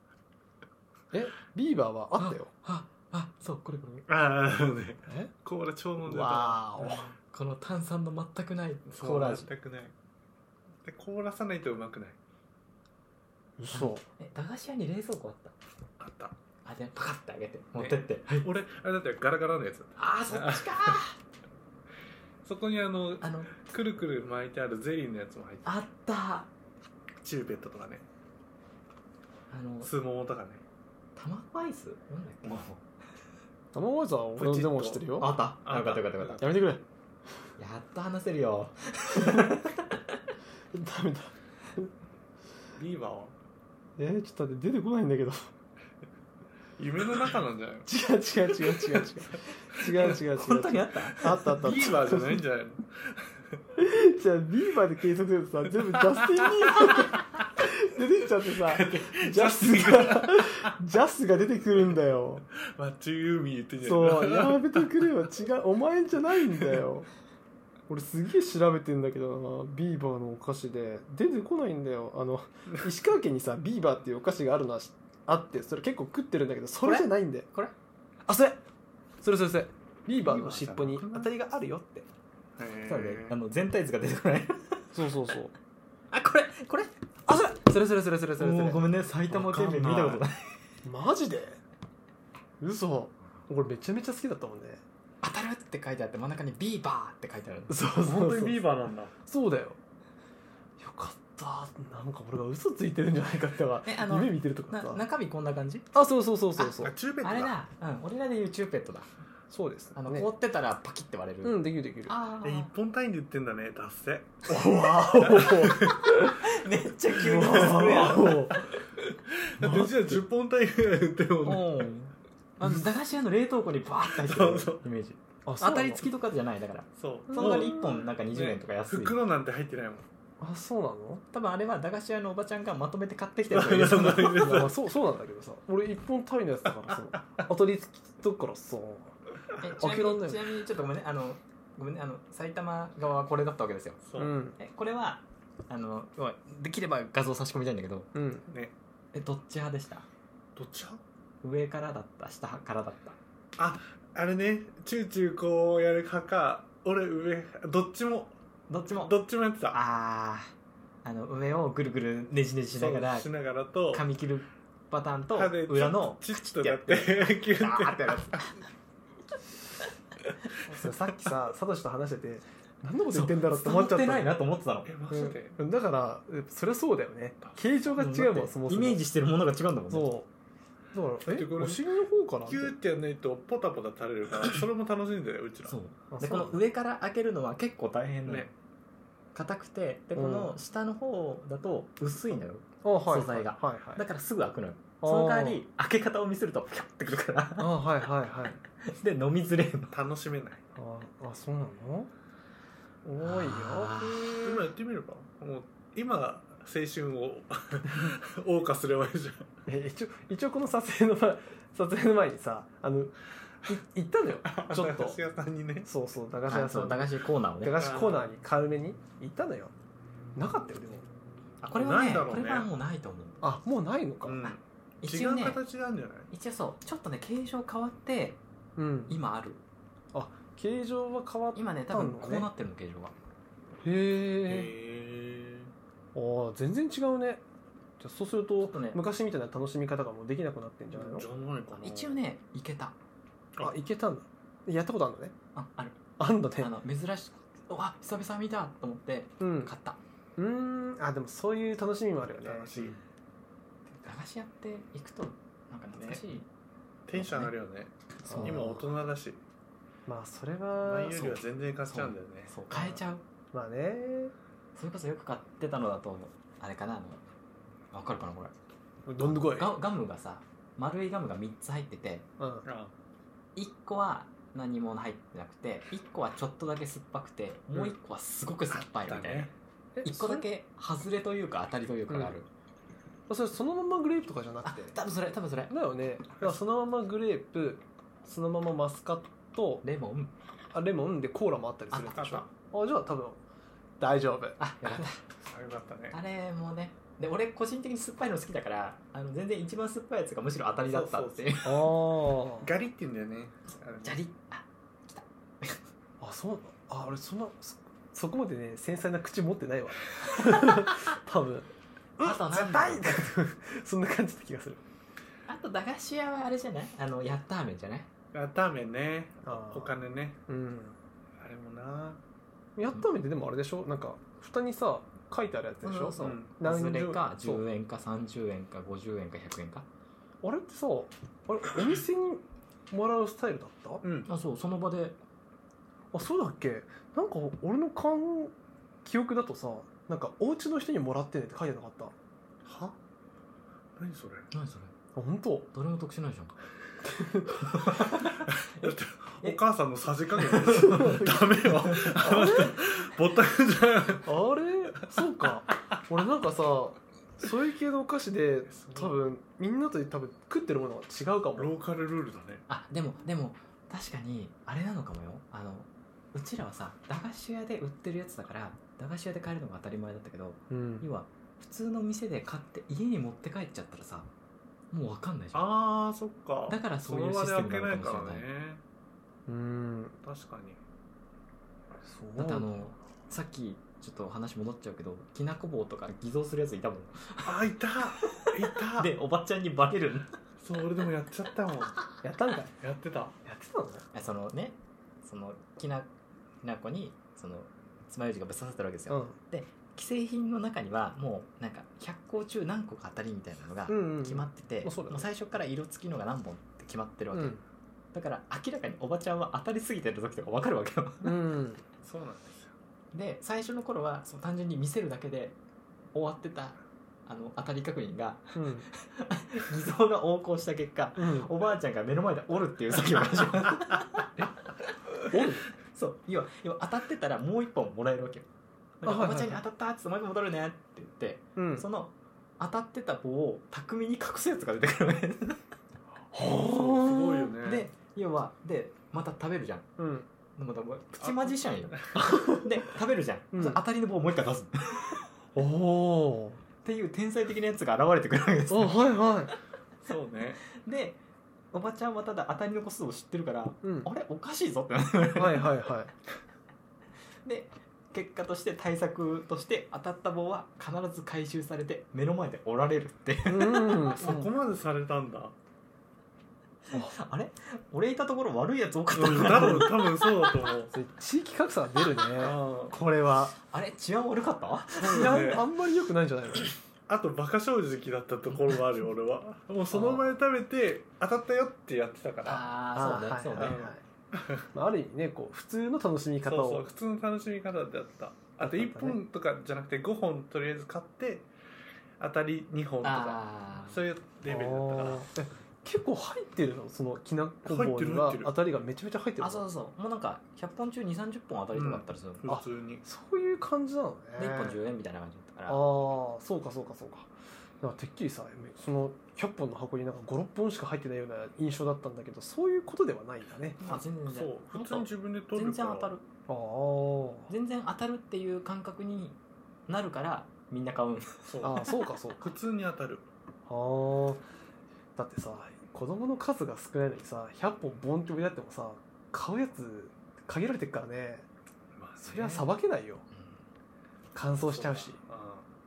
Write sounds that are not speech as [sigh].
えビーバーはあったよああそうこれこれああねえコーラ超飲んでたわこの炭酸の全くないそうコーラ味全くないで凍らさないとうまくないーお嘘え駄菓子屋に冷蔵庫あったあったあでパカッてあげて持ってって、はい、俺あれだってガラガラのやつああそっちかそこにあの [laughs] ーあのくるくる巻いてあるゼリーのやつも入ってあったあチューペットとかねのスモモとかね卵アイスなんだっけ卵アイスは俺のでも知ってるよあったあよかったよかったよかっやめてくれたやっと話せるよダメだビーバーはえー、ちょっと待って出てこないんだけど [laughs] 夢の中なんじゃない違う違う違う違う違う違う違う違う違う本当にあったあったあったのあ [laughs] っビたーバーじゃないんじゃないのじゃあビーバーで検索するとさ全部ジャスティン・ビーバー出てきちゃってさ [laughs] ジャスがジャスが出てくるんだよマッチユーミー言ってんじゃないそうやめてくれよ違うお前じゃないんだよ俺すげえ調べてんだけどなビーバーのお菓子で出てこないんだよあの石川県にさビーバーっていうお菓子があるのはしあってそれ結構食ってるんだけどそれじゃないんだよこれあそれそれそれそれビーバーの尻尾に当たりがあるよってへーそうねあの全体図が出てこないそうそうそうあこれこれあそれそれそれそれそれそれそおれーごめんね埼玉県民見たことないマジで嘘俺めちゃめちゃ好きだったもんね当たるって書いてあって真ん中にビーバーって書いてあるそうそう本当にビーバーなんだそうだよよかったなんか俺が嘘ついてるんじゃないかってはえあの夢見てるとかなさ中身こんな感じあそうそうそうそうそあうチューペットあだれだ、うん、俺らで言うチューペットだそうですあの、ね凍ってたらパキって割れる、うんできるできるあえ一あ本単位で売ってんだね達成おわおめっちゃ急 [laughs] にするやわんおだってうちら10本単位ぐらい売ってるもんねうんあの駄菓子屋の冷凍庫にバーって入ってるそうそうイメージあ当たりき付きとかじゃないだからそうその代わり1本なんか20円とか安い、袋なんて入ってないもんあそうなの多分あれは駄菓子屋のおばちゃんがまとめて買ってきたやつがいるそんな入れいやまたあ [laughs] そうそうなんだけどさ俺一本単位のやつだからさ [laughs] 当たり付きだからさ [laughs] えちなみ開けらんなにいちなみにちょっとごめんねあのごめんねあの埼玉側はこれだったわけですよそううんえこれはあの要はできれば画像差し込みたいんだけどうんねえどっち派でしたどっち派上からだった下からだったあれねチューチューこうやる派か俺上どっちもどっちもどっちもやってたあああの上をぐるぐるねじねじしながらそうしながらと噛み切るパターンと歯でちょ裏のチッとやって [laughs] キュガッーってやるささっきさサトシと話 [laughs] してて何のこと言ってんだろうって思っちゃった伝わてないなと思ってたのえマジでうんだからえそりゃそうだよね形状が違うもんそもそもイメージしてるものが違うんだもんねそうだからだってえこれお尻の方かなキューってやんないとポタポタ垂れるからそれも楽しんでるうちらそうあでそこうの上から開けるのは結構大変なのね硬くてでこの下の方だと薄いのよあはい素材がはいはいだからすぐ開くのよその代わり開け方を見せるとピャッてくるかあーらあはいはいはい [laughs] で飲みづれえの楽しめないあーあそうなの多いよあー今やってみればもう今青春を [laughs] 謳歌すればいいじゃんえ一応一応この撮影の前 [laughs] 撮影の前にさあのい行ったのよちょっと私屋さんにねそうそう駄菓子あ屋そさうん駄駄菓子コーナーをね菓子コーナーに買うめに行ったのよなかったよでもあこれはなねいだろうこねれはもうないと思うあもうないのかうん違一応うね形なんじゃない一応そうちょっとね形状変わってうん今ある形状は変わっ今ね多分こうなってるの形状がへえへあー全然違うねじゃあそうするちょとっとね昔みたいな楽しみ方がもうできなくなってんじゃないのじゃないかな一応ねいけたあいけたんだやったことあるのねああるあんだねあの珍しくわ久々見たと思ってうん買ったうーんあでもそういう楽しみもあるよね楽しい駄菓子屋って行くとなんか懐かしい、テンション上がるよねそう今大人だしまあそれ前はよりは全然貸しちゃうんだよねそう変えちゃうまあねそれこそよく買ってたのだとあれかなあのわかるかなこれどんどこいガガムがさ丸いガムが3つ入っててうんあ1個は何も入ってなくて1個はちょっとだけ酸っぱくてもう1個はすごく酸っぱいみたいな、え1個だけ外れというか当たりというかがある、それそれそのままグレープとかじゃなあくて多分それ多分それだよねだからそのままグレープそのままマスカットレモンあレモンでコーラもあったりするやつでしょああじゃあ多分大丈夫あよかっあよかったねたあれもねで俺個人的に酸っぱいの好きだからあの全然一番酸っぱいやつがむしろ当たりだったっていうあガリって言うんだよねあれねじゃりああそうあ俺そんなそそこまでね繊細な口持ってないわ多分 [laughs] あとなんだろうそんな感じだった気がするあと駄菓子屋はあれじゃないあのやったーめんじゃないやっためねあーお金ねうんあれもなやっためてでもあれでしょなんか蓋にさ書いてあるやつでしょそううん何そ十れかそう10円か30円か50円か100円かあれってさあれお店にもらうスタイルだったうんあそうその場であそうだっけなんか俺の勘記憶だとさなんかお家の人にもらってねって書いてなかったあは何それ何それ本当どれも得しないじゃんだってえお母さんのさじ加 [laughs] 減ダメよあの人ぼったくんじゃんあれそうか俺なんかさそういう系のお菓子で多分みんなと多分食ってるものが違うかもローカルルールだねあでもでも確かにあれなのかもよあのうちらはさ駄菓子屋で売ってるやつだから駄菓子屋で買えるのが当たり前だったけどうん要は普通の店で買って家に持って帰っちゃったらさもう分かんないじゃんあーそっかだからそそういのうシ場スでテ開けムなないのかかもらしれないねうん確かにそうだってあのさっきちょっと話戻っちゃうけどきなこ棒とか偽造するやついたもんあいたい [laughs] たでおばちゃんにバレるんだそう俺でもやっちゃったもんややったんかいってたやってたのあそのねそのきなきなこにその爪楊枝がぶっ刺さってるわけですよ、うん既製品の中にはもうなんか100個中何個か当たりみたいなのがうんうんうん決まってて、まあそうだねもう最初から色付きのが何本って決まってるわけ、うんだから明らかにおばちゃんは当たりすぎてる時とか分かるわけようんそうなんですよで最初の頃はその単純に見せるだけで終わってたあの当たり確認がうん偽造が横行した結果うんおばあちゃんが目の前で折るっていう作業が始まる [laughs] 折るそう要は要は当たってたらもう一本もらえるわけよだからあはおいはいばちゃんに当たったっつってもう一本戻るねって言ってうんその当たってた棒を巧みに隠すやつが出てくるわけですそうすごいよねで要はでまた食べるじゃんうんでも多分プチマジシャンよで食べるじゃん、うんその当たりの棒をもう一回出すっおおていう天才的なやつが現れてくるわけですあはいはいそうねでおばちゃんはただ当たりの個数を知ってるからうんあれおかしいぞってなるはいはいはいで結果として対策として当たった棒は必ず回収されて目の前で折られるっていううんそこまでされたんだ [laughs] あれ俺いたところ悪いやつ多かったうんな多分多分そうだと思うそれ地域格差が出るねあこれは [laughs] あれ治安悪かったーいやそうねあんまり良くないんじゃないのあとバカ正直だったところもあるよ俺はもうその前食べて当たったよってやってたからあああそうねそうね、はいはいはいまあある意味ねこう普通の楽しみそう方をそう普通の楽しみ方だったあとだったね1本とかじゃなくて5本とりあえず買って当たり2本とかああそういうレベルだったからあーえ結構入ってるのそのきなこ入っ棒てる入っがてる当たりがめちゃめちゃ入ってるあのそうそうそうもうなんか100本中2 3 0本当たりとかあったりする、で普通にそういう感じなのね1本10円みたいな感じだったからああそうかそうかそうかなんかてっきりさその100本の箱になんか56本しか入ってないような印象だったんだけどそういうことではないんだねまあ全然そう普通に自分で取全る然から当たるああ全然当たるっていう感覚になるからみんな買うんそうああそうかそう [laughs] 普か通に当たるあーだってさ子供の数が少ないのにさ100本ボンって置いてあってもさ買うやつ限られてるからねまあねそりゃさばけないよ乾燥しちゃうし